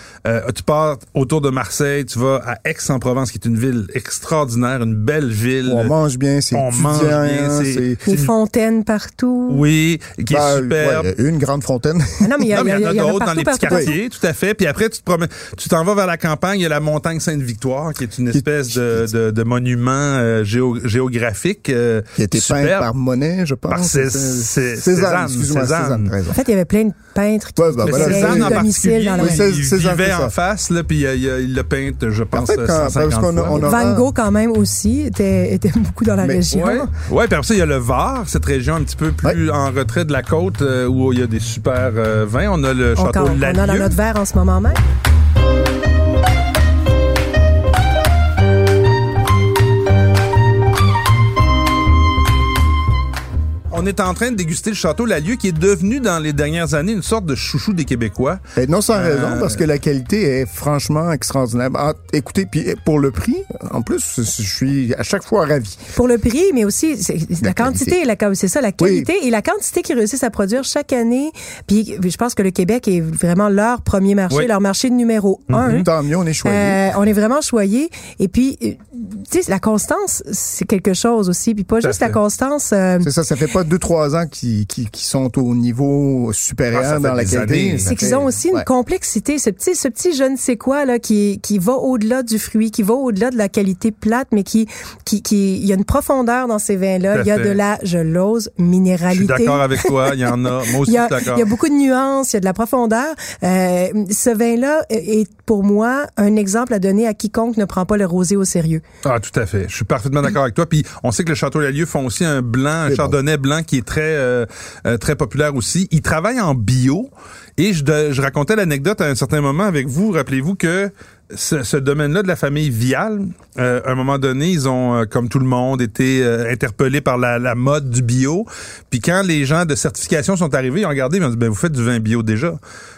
Euh, tu pars autour de Marseille, tu vas à Aix-en-Provence, qui est une ville extraordinaire, une belle ville. On mange bien, c'est Euh, On étudiant, mange bien, hein, c'est- c'est- Les fontaines partout. Oui, qui Ben, est superbe. ouais, une grande fontaine. Ah non, mais il y, a- Non, mais il y il y en a en a d'autres dans partout, les petits partout, partout. quartiers, tout à fait. Puis après, tu te promènes, tu t'en vas vers la campagne, il y a la montagne Sainte-Victoire, qui est une espèce de, de, de monument euh, géo- géographique. euh, qui a été superbe. peint par Monet, je pense. Par Cé- Cé- Cézanne, excuse-moi, Cézanne. Cézanne, t'as raison. En fait, il y avait plein de peintres qui Ouais, ben bah, qui voilà, faisaient Cézanne le en domicile dans la oui, oui, rue. Cé- il Cézanne, vivait c'est ça. en face, là, puis il, a- il a- il l'a peint, je pense, fait, quand- parce 150 qu'on a- fois. on a- Van Gogh, quand même, aussi, était, était beaucoup dans la Mais- région. Ouais. ouais, puis après ça, il y a le Var, cette région un petit peu plus en retrait de la côte euh, où il y a des super euh, vins. On a le On, château on de a dans Lalieu. notre verre en ce moment même. On est en train de déguster le château Lalieu qui est devenu dans les dernières années une sorte de chouchou des Québécois. Et Ben, non sans Euh, raison, parce que la qualité est franchement extraordinaire. Ah, écoutez, puis pour le prix, en plus, je suis à chaque fois ravi. Pour le prix, mais aussi c'est- c'est la, La quantité, qualité. la ca- c'est ça, la qualité et la quantité qu'ils réussissent à produire chaque année. Puis je pense que le Québec est vraiment leur premier marché, Oui. leur marché numéro Ah un. Tant mieux, on est choyé. Euh, on est vraiment choyé. Et puis, euh, tu sais, la constance, c'est quelque chose aussi. Puis pas Tout à juste la fait. constance. euh, C'est ça, ça fait pas deux, trois ans qui, qui, qui sont au niveau supérieur Ah, ça fait dans la des qualité. années. Ça C'est qu'ils ont fait- aussi ouais. une complexité. Ce petit, ce petit je ne sais quoi là, qui, qui va au-delà du fruit, qui va au-delà de la qualité plate, mais qui, qui, qui, il y a une profondeur dans ces vins-là. Tout à Il y a fait. de la, je l'ose, Je suis minéralité. d'accord avec toi, il y en a. Moi aussi, Il y, je a, suis d'accord. il y a beaucoup de nuances, il y a de la profondeur. Euh, ce vin-là est pour moi un exemple à donner à quiconque ne prend pas le rosé au sérieux. Ah, tout à fait. Je suis parfaitement d'accord avec toi. Puis on sait que le Château Lalieu font aussi un blanc, un C'est chardonnay blanc qui est très euh, euh, très populaire aussi. Ils travaillent en bio et je, de- je racontais l'anecdote à un certain moment avec vous. Rappelez-vous que ce, ce domaine-là de la famille Vial, euh, à un moment donné, ils ont, euh, comme tout le monde, été euh, interpellés par la, la mode du bio. Puis quand les gens de certification sont arrivés, ils ont regardé, ils ont dit, ben vous faites du vin bio déjà.